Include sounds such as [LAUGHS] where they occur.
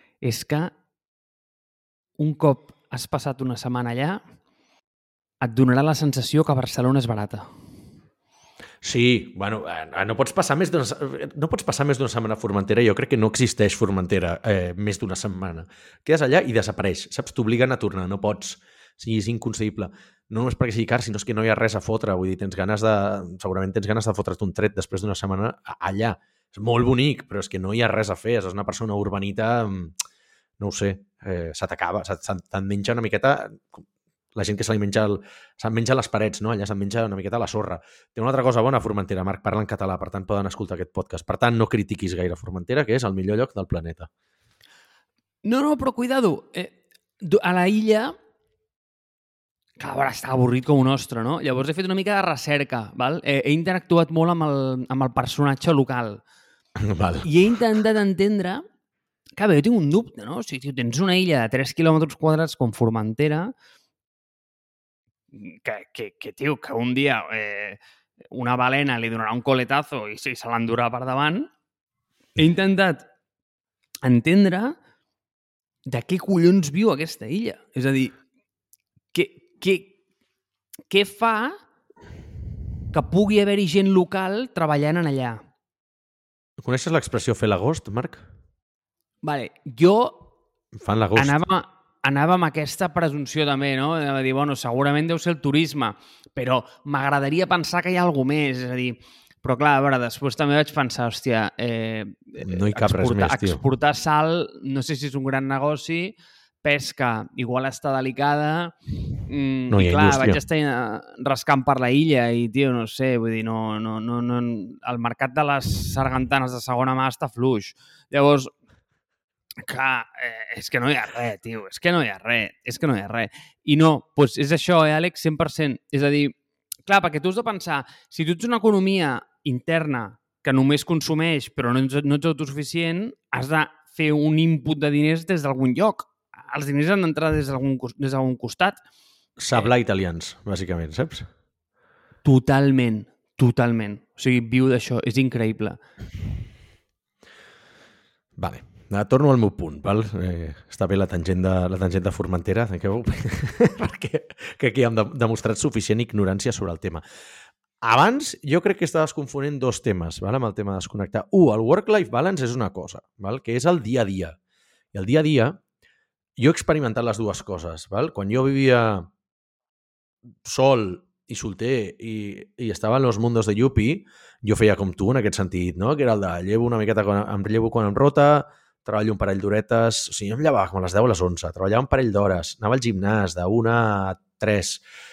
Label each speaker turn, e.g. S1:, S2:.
S1: és que un cop has passat una setmana allà, et donarà la sensació que Barcelona és barata.
S2: Sí, bueno, eh, no pots passar més d'una no pots passar més d'una setmana a Formentera. Jo crec que no existeix Formentera eh, més d'una setmana. Quedes allà i desapareix. Saps? T'obliguen a tornar, no pots. Sí, és inconcebible. No només perquè sigui car, sinó és que no hi ha res a fotre. Vull dir, tens ganes de... Segurament tens ganes de fotre't un tret després d'una setmana allà. És molt bonic, però és que no hi ha res a fer. És una persona urbanita mm, no ho sé, eh, se t'acaba, se, se te'n menja una miqueta la gent que se li menja, el, se'n menja les parets, no? allà se'n menja una miqueta la sorra. Té una altra cosa bona Formentera, Marc, parla en català, per tant poden escoltar aquest podcast. Per tant, no critiquis gaire Formentera, que és el millor lloc del planeta.
S1: No, no, però cuidado. Eh, a la illa Clar, ara està avorrit com un ostre, no? Llavors he fet una mica de recerca, val? He, he interactuat molt amb el, amb el personatge local. [LAUGHS]
S2: Val.
S1: I he intentat entendre... Clar, bé, jo tinc un dubte, no? O sigui, tio, tens una illa de 3 quilòmetres quadrats com Formentera, que, que, que tio, que un dia eh, una balena li donarà un coletazo i sí, se l'endurà per davant. He intentat entendre de què collons viu aquesta illa. És a dir, què, què, què fa que pugui haver-hi gent local treballant en allà?
S2: Coneixes l'expressió fer l'agost, Marc?
S1: Vale, jo
S2: Fan l'agost.
S1: anava, anava amb aquesta presumpció també, no? De dir, bueno, segurament deu ser el turisme, però m'agradaria pensar que hi ha alguna més, és a dir, però clar, a veure, després també vaig pensar, hòstia, eh,
S2: No hi cap res
S1: exportar,
S2: més, tio.
S1: exportar sal, no sé si és un gran negoci, pesca, igual està delicada, mm,
S2: No hi
S1: i
S2: ha
S1: clar,
S2: indústria.
S1: vaig estar eh, rascant per la illa i, tio, no sé, vull dir, no, no, no, no, el mercat de les sargantanes de segona mà està fluix. Llavors, clar, eh, és que no hi ha res, tio, és que no hi ha res, és que no hi ha res. I no, doncs és això, eh, Àlex, 100%. És a dir, clar, perquè tu has de pensar, si tu ets una economia interna que només consumeix però no ets, no ets autosuficient, has de fer un input de diners des d'algun lloc. Els diners han d'entrar des d'algun costat.
S2: Sablar italians, bàsicament, saps?
S1: Totalment, totalment. O sigui, viu d'això, és increïble.
S2: Vale. Eh, Torno al meu punt, val? Eh, està bé la tangent de, la tangent de Formentera, que, [LAUGHS] perquè que aquí hem de, demostrat suficient ignorància sobre el tema. Abans, jo crec que estaves confonent dos temes, val? amb el tema de desconnectar. Un, el work-life balance és una cosa, val? que és el dia a dia. I el dia a dia, jo he experimentat les dues coses. Val? Quan jo vivia sol i solter i, i estava en los mundos de Yupi, jo feia com tu en aquest sentit, no? que era el de llevo una miqueta, quan, em llevo quan em rota, treballo un parell d'horetes, o sigui, jo em llevava com a les 10 a les 11, treballava un parell d'hores, anava al gimnàs de 1 a 3,